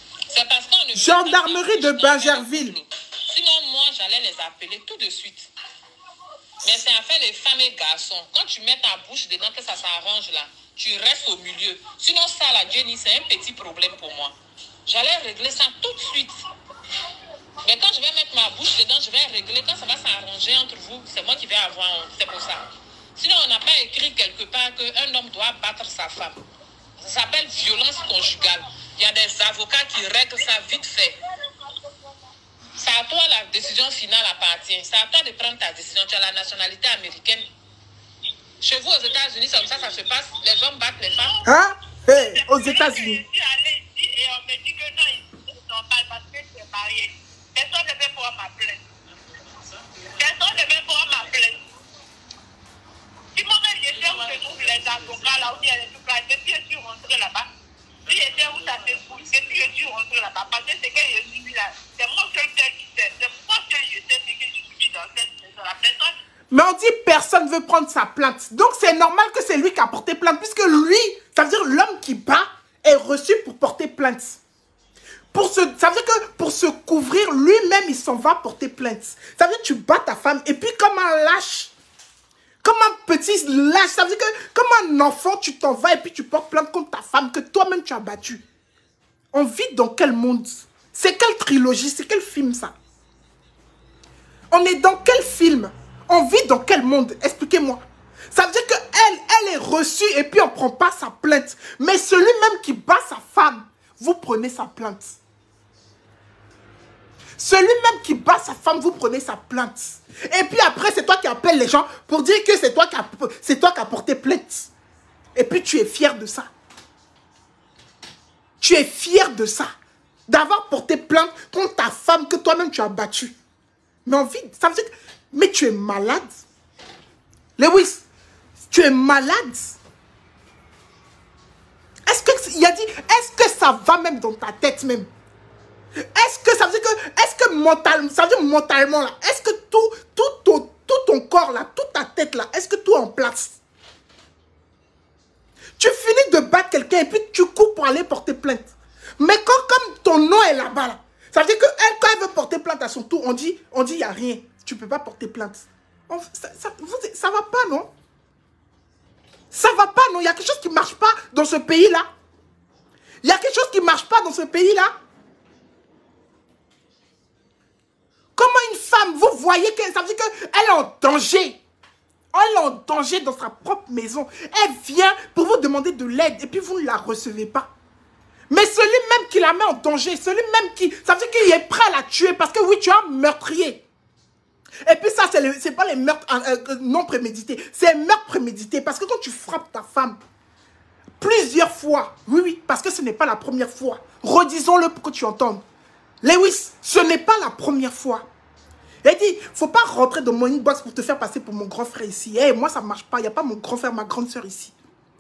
C'est parce qu'on ne Gendarmerie de Bangerville. Sinon, moi, j'allais les appeler tout de suite. Mais c'est en fait les femmes et garçons. Quand tu mets ta bouche dedans, que ça s'arrange là, tu restes au milieu. Sinon, ça, la Jenny, c'est un petit problème pour moi. J'allais régler ça tout de suite. Mais quand je vais mettre ma bouche dedans, je vais régler. Quand ça va s'arranger entre vous, c'est moi qui vais avoir honte. C'est pour ça. Sinon, on n'a pas écrit quelque part qu'un homme doit battre sa femme. Ça s'appelle violence conjugale. Il y a des avocats qui règlent ça vite fait. C'est à toi la décision finale appartient. C'est à toi de prendre ta décision. Tu as la nationalité américaine. Chez vous, aux États-Unis, c'est comme ça ça se passe. Les hommes battent les femmes. Hein? Hey, Aux États-Unis. Je suis allée ici et on me dit que non, ils sont normal parce que tu es marié. Personne ne veut pouvoir ma plainte. Personne ne veut pouvoir ma plainte. Si moi-même j'étais où se trouvent les avocats, là où il y a les trucs là, depuis je suis rentrée là-bas. Si j'étais où ça se trouve, depuis je suis rentrée là-bas. Parce que c'est que je suis là. C'est moi seul qui sais. C'est moi seul je sais ce que je suis dans cette maison. La personne. Mais on dit personne veut prendre sa plainte. Donc c'est normal que c'est lui qui a porté plainte, puisque lui, ça veut dire l'homme qui bat est reçu pour porter plainte. Pour se, ça veut dire que pour se couvrir, lui-même, il s'en va porter plainte. Ça veut dire que tu bats ta femme. Et puis, comme un lâche, comme un petit lâche, ça veut dire que comme un enfant, tu t'en vas et puis tu portes plainte contre ta femme que toi-même tu as battu. On vit dans quel monde? C'est quelle trilogie? C'est quel film ça? On est dans quel film? On vit dans quel monde? Expliquez-moi. Ça veut dire qu'elle, elle est reçue et puis on ne prend pas sa plainte. Mais celui-même qui bat sa femme, vous prenez sa plainte. Celui-même qui bat sa femme, vous prenez sa plainte. Et puis après, c'est toi qui appelles les gens pour dire que c'est toi qui toi qui as porté plainte. Et puis tu es fier de ça. Tu es fier de ça. D'avoir porté plainte contre ta femme que toi-même tu as battue. Mais en vie, ça veut dire que, mais tu es malade. Lewis, tu es malade. Est-ce que, il a dit, est-ce que ça va même dans ta tête même? Est-ce que ça veut dire que, est-ce que mentalement, ça veut dire mentalement là, est-ce que tout, tout, tout, tout ton corps là, toute ta tête là, est-ce que tout est en place? Tu finis de battre quelqu'un et puis tu cours pour aller porter plainte. Mais quand comme ton nom est là-bas là, ça veut dire que elle, quand elle veut porter plainte à son tour, on dit, on dit, il n'y a rien. Tu ne peux pas porter plainte. ça, ça, va pas, non? Ça va pas, non? Il y a quelque chose qui ne marche pas dans ce pays-là. Il y a quelque chose qui ne marche pas dans ce pays-là. Comment une femme, vous voyez qu'elle, ça veut dire est en danger. Elle est en danger dans sa propre maison. Elle vient pour vous demander de l'aide et puis vous ne la recevez pas. Mais celui-même qui la met en danger, celui-même qui, ça veut dire qu'il est prêt à la tuer parce que oui, tu es un meurtrier. Et puis ça, ce n'est pas les meurtres euh, euh, non prémédités, c'est un meurtre prémédité. Parce que quand tu frappes ta femme, plusieurs fois, oui, oui, parce que ce n'est pas la première fois, redisons-le pour que tu entendes. Lewis, ce n'est pas la première fois. Il dit, faut pas rentrer dans mon inbox pour te faire passer pour mon grand frère ici. Eh, moi, ça ne marche pas. Il n'y a pas mon grand frère, ma grande soeur ici.